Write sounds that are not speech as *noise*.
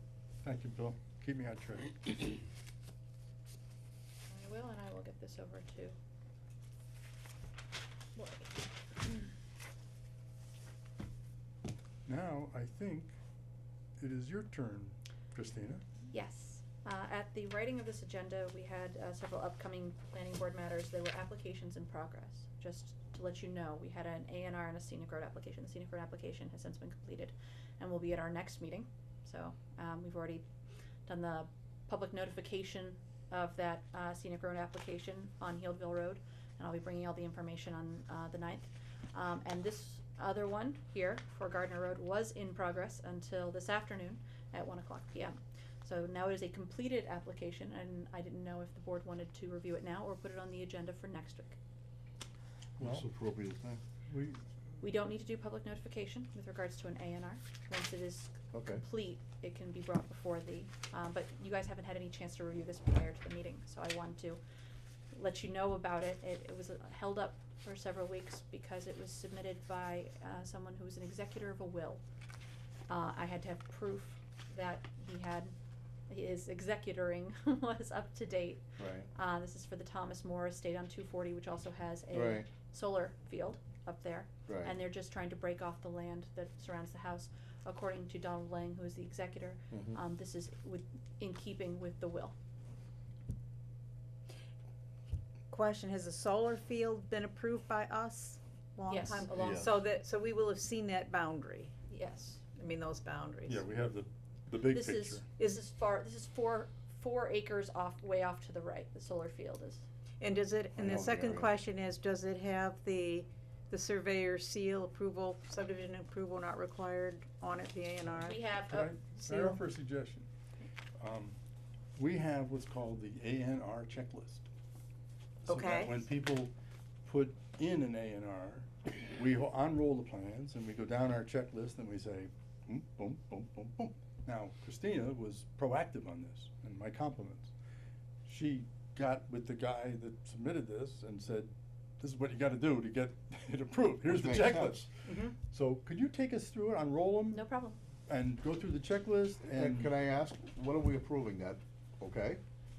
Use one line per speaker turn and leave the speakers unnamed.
Thank you, Bill. Keep me on track.
I will, and I will get this over to. Lori.
Now, I think it is your turn, Christina.
Yes. Uh, At the writing of this agenda, we had uh, several upcoming planning board matters. There were applications in progress. Just to let you know, we had an A and R and a scenic road application. The scenic road application has since been completed and will be at our next meeting. So um, we've already done the public notification of that uh, scenic road application on Healdville Road. And I'll be bringing all the information on uh, the 9th. Um, And this other one here for Gardner Road was in progress until this afternoon at 1 o'clock PM. So now it is a completed application, and I didn't know if the board wanted to review it now or put it on the agenda for next week.
That's
Well,
the appropriate thing.
we,
We don't need to do public notification with regards to an A and R. Once it is
Okay.
complete, it can be brought before the, um, but you guys haven't had any chance to review this prior to the meeting, so I wanted to let you know about it. It, it was uh, held up for several weeks because it was submitted by, uh, someone who was an executor of a will. Uh, I had to have proof that he had, his executoring *laughs* was up to date.
Right.
Uh, this is for the Thomas More Estate on two forty, which also has a
Right.
solar field up there.
Right.
And they're just trying to break off the land that surrounds the house. According to Donald Lang, who is the executor,
Mhm.
um, this is with, in keeping with the will.
Question, has the solar field been approved by us? Long
Yes.
time-
A long-
Yes.
So that, so we will have seen that boundary,
Yes.
I mean, those boundaries.
yeah, we have the, the big
This
picture.
is, this is far, this is four, four acres off, way off to the right, the solar field is.
And does it,
I
and the
know the
second
area.
question is, does it have the, the surveyor seal approval, subdivision approval not required on it, the A and R?
We have, oh,
Could I-
a-
Can I
seal?
offer a suggestion? Um, We have what's called the ANR checklist. So that
Okay.
When people put in an ANR, we ho- unroll the plans and we go down our checklist and we say, boom, boom, boom, boom, boom. Now Christina was proactive on this, and my compliments. She got with the guy that submitted this and said, this is what you gotta do to get *laughs* it approved, here's the
Which makes
checklist.
sense.
Mhm.
So could you take us through it, unroll them?
no problem.
and go through the checklist
And can
and
I ask, what are we approving that? Okay?